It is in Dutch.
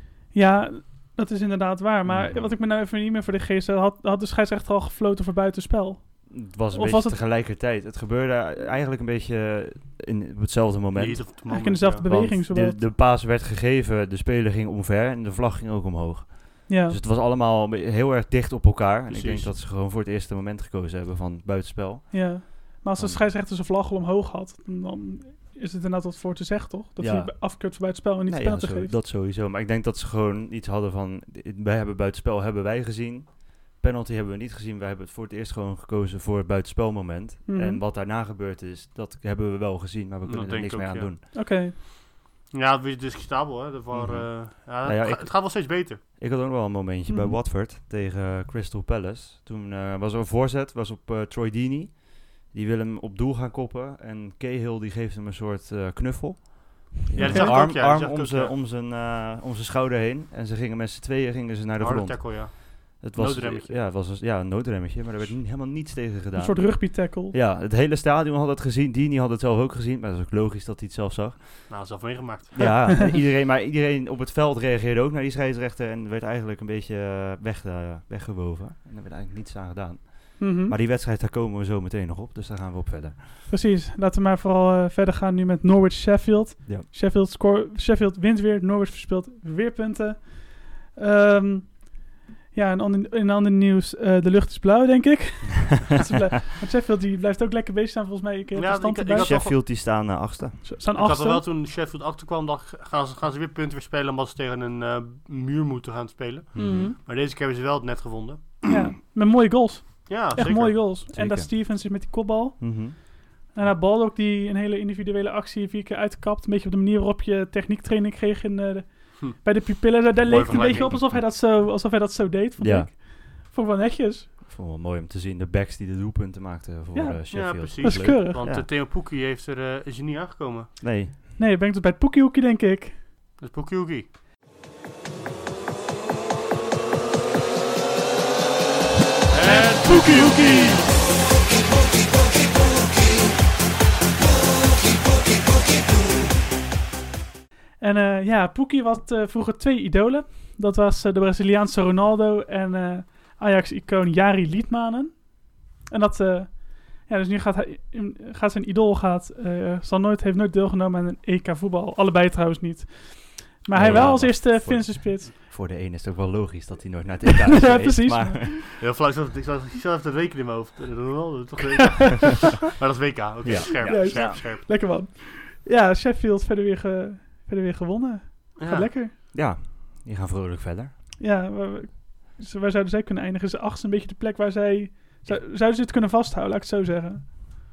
Ja, dat is inderdaad waar. Maar Mhm. wat ik me nou even niet meer voor de geest had, had de scheidsrechter al gefloten voor buitenspel. Het was een Of beetje was het- tegelijkertijd. Het gebeurde eigenlijk een beetje in, op hetzelfde moment. Heat of the Eigenlijk moment, in dezelfde ja. beweging, Want de, zowel. de paas werd gegeven, de speler ging omver en de vlag ging ook omhoog. Ja. Dus het was allemaal be- heel erg dicht op elkaar. En ik Precies. denk dat ze gewoon voor het eerste moment gekozen hebben van buitenspel. ja. Maar als de scheidsrechter zijn vlag al omhoog had, dan is het inderdaad wat voor te zeggen, toch? Dat Ja. hij afkeurt voor buitenspel en niet Nou de ja, penalty zo- geeft. dat sowieso. Maar ik denk dat ze gewoon iets hadden van, dit- wij hebben buitenspel hebben wij gezien. Penalty hebben we niet gezien. Wij hebben het voor het eerst gewoon gekozen voor het buitenspelmoment. Mhm. En wat daarna gebeurd is, dat hebben we wel gezien. Maar we Dat kunnen er denk niks ik meer ook, aan ja. doen. Oké. Ja, het is discutabel, hè. De VAR, Mhm. eh, ja, Nou ja, het, ga- ik- het gaat wel steeds beter. Ik had ook nog wel een momentje Mhm. bij Watford tegen Crystal Palace. Toen eh, was er een voorzet, was op eh Troy Deeney. Die wil hem op doel gaan koppen. En Cahill die geeft hem een soort eh, knuffel. Ja, dat zijn zag ik arm, ook, ja, dat arm zag ik om ook, zijn ja. om zijn, eh, om zijn schouder heen. En ze gingen met z'n tweeën gingen ze naar de Harde grond. tackle, ja. Het was, Noodremmetje. Ja, het was een- ja, een noodremmetje, maar er werd niet- helemaal niets tegen gedaan. Een soort rugby-tackle. Ja, het hele stadion had het gezien. Dini had het zelf ook gezien. Maar dat is ook logisch dat hij het zelf zag. Nou, zelf meegemaakt. Ja, en iedereen, maar iedereen op het veld reageerde ook naar die scheidsrechter en werd eigenlijk een beetje eh, weg, eh, weggewoven. En er werd eigenlijk niets aan gedaan. Mhm. Maar die wedstrijd, daar komen we zo meteen nog op, dus daar gaan we op verder. Precies. Laten we maar vooral eh, verder gaan nu met Norwich-Sheffield. Ja. Sheffield, score, Sheffield wint weer. Norwich verspeelt weer punten. Ehm, ja, en ander- in ander nieuws. eh, de lucht is blauw, denk ik. Dat is blij- Want Sheffield die blijft ook lekker bezig staan, volgens mij. Ik heb Ja, de stand ik- ik erbij. had- wel- Sheffield, die staan eh, achtste. Ze staan Ik had al achtste. wel toen Sheffield achterkwam, dacht ik, gaan ze, gaan ze weer punten weer spelen omdat ze tegen een eh, muur moeten gaan spelen. Mhm. Maar deze keer hebben ze wel het net gevonden. Ja, met mooie goals. Ja, Echt zeker. mooie goals. En Zeker. dat Stevens is met die kopbal. Mhm. En dat bal ook die een hele individuele actie vier keer uitkapt. Een beetje op de manier waarop je techniektraining kreeg in, eh, de- Hm. bij de pupillen. Daar, daar leek het een beetje vergelijking. op alsof hij dat zo, alsof hij dat zo deed, vond Ja. ik. Vond ik wel netjes. Ik vond het wel mooi om te zien, de backs die de doelpunten maakten voor Ja. eh, Sheffield. Ja, precies. Dat is Leuk. keurig. Want Ja. eh, Theo Poekie heeft er, eh, is er niet aangekomen. Nee, Nee, dan ben ik dus bij het poekiehoekje, denk ik. Dat is Poekie Oekie. Het poekiehoekje! En eh, ja, Poekie had eh, vroeger twee idolen. Dat was eh, de Braziliaanse Ronaldo en eh, Ajax-icoon Jari Liedmanen. En dat, eh, ja, dus nu gaat, hij, in- gaat zijn idool, gaat, eh, zal nooit, heeft nooit deelgenomen aan een EK voetbal. Allebei trouwens niet. Maar hij Nee, wel ja, als maar eerste voor- Finse spits. Voor de ene is het ook wel logisch dat hij nooit naar het EK is Ja, geweest, precies. Maar Heel flauw, ik zat- ik zat- ik zat even te rekenen in mijn hoofd. Eh, Ronaldo, toch? eh, maar dat is WK. Oké, Ja. scherp, Ja. scherp, scherp. Lekker man. Ja, Sheffield verder weer, ge- verder weer gewonnen. Gaat Ja. lekker. ja, die gaan vrolijk verder. Ja, waar, we- ze- waar zouden zij kunnen eindigen? Is de achtste een beetje de plek waar zij... zou- zouden ze het kunnen vasthouden, laat ik het zo zeggen?